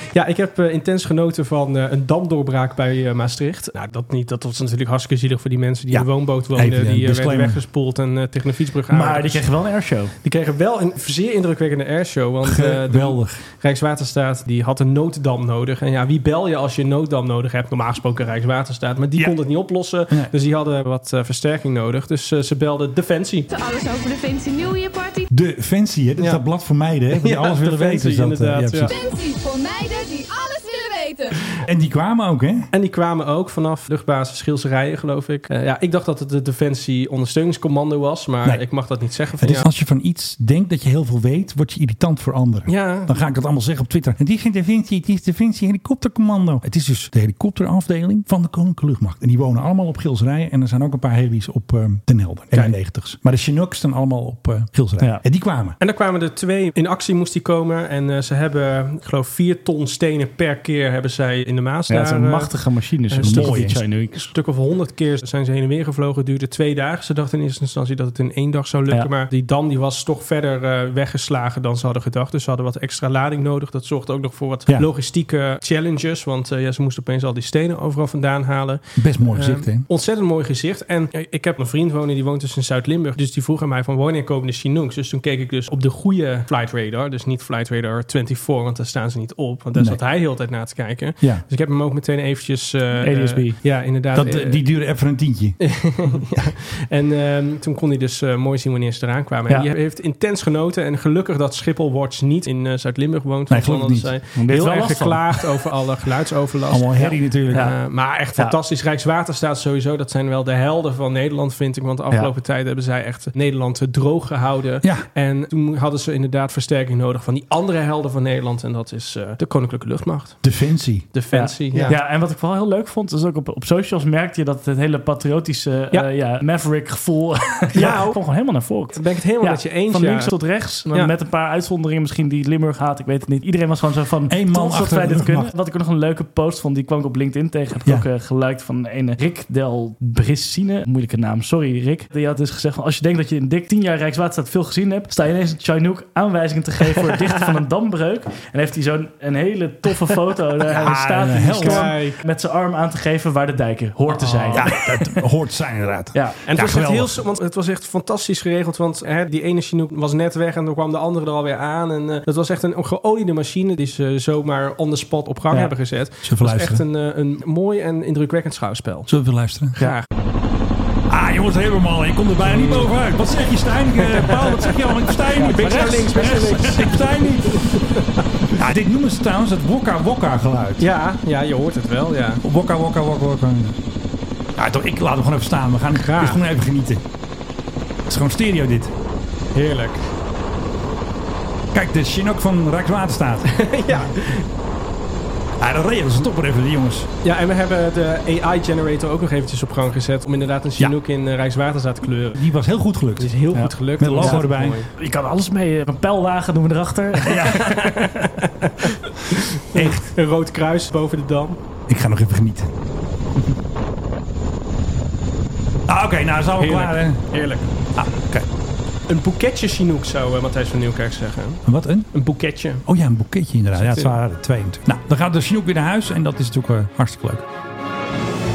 Ja, ik heb eh, intens genoten van eh, een damdoorbraak bij eh, Maastricht. Nou, dat niet. Dat was natuurlijk hartstikke zielig voor die mensen die Ja. in de woonboot woonden. Even een die eh, werden disclaimer. weggespoeld en eh, tegen een fietsbrug Maar die kregen wel een airshow. Die kregen wel een zeer indrukwekkende airshow. Want eh, de Geweldig. Rijkswaterstaat die had een nooddam nodig. En ja, wie bel je als je een nooddam nodig hebt? Normaal gesproken Rijkswaterstaat. Maar die kon het niet oplossen. Dus die hadden wat eh, versterking nodig. Dus eh, ze belden Defensie. Alles over de Fancy New Year Party. De Fancy, hè? Dat, is dat blad voor meiden, hè? Die Ja, alles willen de weten. Fancy, is dat, eh, inderdaad, precies. Fancy voor meiden die alles willen weten. En die kwamen ook, hè? En die kwamen ook vanaf luchtbasis Schilse Rijen, geloof ik. Eh, ja, ik dacht dat het de Defensie ondersteuningscommando was. Maar Nee. ik mag dat niet zeggen. Van, Het is ja. dus als je van iets denkt dat je heel veel weet, word je irritant voor anderen. Ja. Dan ga ik dat allemaal zeggen op Twitter. En die is geen Defensie, het is Defensie Helikoptercommando. Het is dus de helikopterafdeling van de Koninklijke Luchtmacht. En die wonen allemaal op Gilsrijen. En er zijn ook een paar heli's op ehm Den Helder, M90's. Maar de Chinooks staan allemaal op eh Gilsrijen. En die kwamen. En er kwamen er twee in actie, moest die komen. En eh, ze hebben, ik geloof, vier ton stenen per keer hebben zij in de Maas. Ja, het is daar, een eh, machtige machine, zo'n stuk mooi, of- hè? Een stuk of honderd keer zijn ze heen en weer gevlogen. Het duurde twee dagen. Ze dachten in eerste instantie dat het in één dag zou lukken. Ja. Maar die dam die was toch verder eh, weggeslagen dan ze hadden gedacht. Dus ze hadden wat extra lading nodig. Dat zorgde ook nog voor wat Ja. logistieke challenges. Want eh, ja, ze moesten opeens al die stenen overal vandaan halen. Best mooi gezicht, Ehm, hè? Ontzettend mooi gezicht. En eh, ik heb een vriend wonen, die woont dus in Zuid-Limburg. Dus die vroeg aan mij van wanneer komen de Chinooks? Dus toen keek ik dus op de goede Flight Radar. Dus niet Flight Radar 24, want daar staan ze niet op. Want daar Nee. zat hij heel de tijd naar te kijken. Ja. Dus ik heb hem ook meteen eventjes... eh, ADSB. eh, ja, inderdaad. Dat, eh, eh, die duurde even een tientje. en ehm, toen kon hij dus eh, mooi zien wanneer ze eraan kwamen. En Ja. die heeft intens genoten. En gelukkig dat Schiphol Watch niet in eh, Zuid-Limburg woont. Nee, want dan gelukkig hadden niet. zij Want dit is Heel wel erg last van. geklaagd over alle geluidsoverlast. Allemaal herrie natuurlijk. Eh, Ja. maar echt Ja. fantastisch. Rijkswaterstaat sowieso. Dat zijn wel de helden van Nederland, vind ik. Want de afgelopen tijd hebben zij echt Nederland eh, droog gehouden. En toen hadden ze inderdaad versterking nodig van die andere helden van Nederland. En dat is eh, de Koninklijke Luchtmacht. Defensie. Defensie, Ja. ja. Ja, en wat ik vooral heel leuk vond, is ook op, op socials merkte je dat het hele patriotische Ja. eh, ja, Maverick-gevoel ja, kwam gewoon helemaal naar voren. Daar ben ik het helemaal met je eens, Van ja. links tot rechts, maar Ja. met een paar uitzonderingen misschien die Limburg haat, ik weet het niet. Iedereen was gewoon zo van, Eén man dat achter wij de dit kunnen. luchtmacht. Wat ik ook nog een leuke post vond, die kwam ik op LinkedIn tegen. Heb ik ook eh, geliked van een Rick Del Brissine. Moeilijke naam, sorry Rick. Die had dus gezegd van, als je denkt dat je in dik 10 jaar Rijkswaterstaat veel gezien hebt, sta je ineens een Chinook aanwijzingen te geven voor het dichten van een dambreuk. En heeft hij zo'n een hele toffe foto. Daar Ja, hij staat in een die held. storm Kijk. Oh. met zijn arm aan te geven waar de dijken hoort te zijn. Ja, dat hoort zijn inderdaad. Ja. En het, was echt heel, s- want het was echt fantastisch geregeld. Want hè, die ene Chinook was net weg en dan kwam de andere er alweer aan. En eh, dat was echt een geoliede machine die ze zomaar on the spot op gang Ja. hebben gezet. Zullen we Het was echt een, luisteren? eh, een mooi en indrukwekkend schouwspel. Zullen we luisteren? Graag. Ah, jongens, helemaal. Je komt er bijna niet bovenuit. Wat zeg je, Stijn? Eh, Paul, wat zeg je allemaal? Ik versta je niet. Beetje naar Rechts, links, beetje naar rechts, links. rechts. Ik versta je niet. Ja, dit noemen ze trouwens het wokka-wokka-geluid. Ja, ja, je hoort het wel, ja. Wokka, wokka, wokka, wokka. Ja, toch, ik laat hem gewoon even staan. We gaan Graag. gewoon even genieten. Het is gewoon stereo dit. Heerlijk. Kijk, de Chinook van Rijkswaterstaat. ja. Ja, dat regelen ze toch maar even, die jongens. Ja, en we hebben de AI-generator ook nog eventjes op gang gezet. om inderdaad een Chinook in eh, Rijkswaterstaat te kleuren. Die was heel goed gelukt. Die is heel goed gelukt. Met logo Inderdaad, erbij. mooi. Je kan alles mee. eh, Een pijlwagen doen we erachter. Echt. Een rood kruis boven de dam. Ik ga nog even genieten. Ah, oké, nou, zijn we Heerlijk. klaar, hè? Heerlijk. Ah, Een boeketje Chinook zou eh, Matthijs van Nieuwkerk zeggen. Wat een? Een boeketje. Oh ja, een boeketje inderdaad. Ja, Zit het in. waren er twee natuurlijk. Nou, dan gaat de Chinook weer naar huis en dat is natuurlijk eh, hartstikke leuk.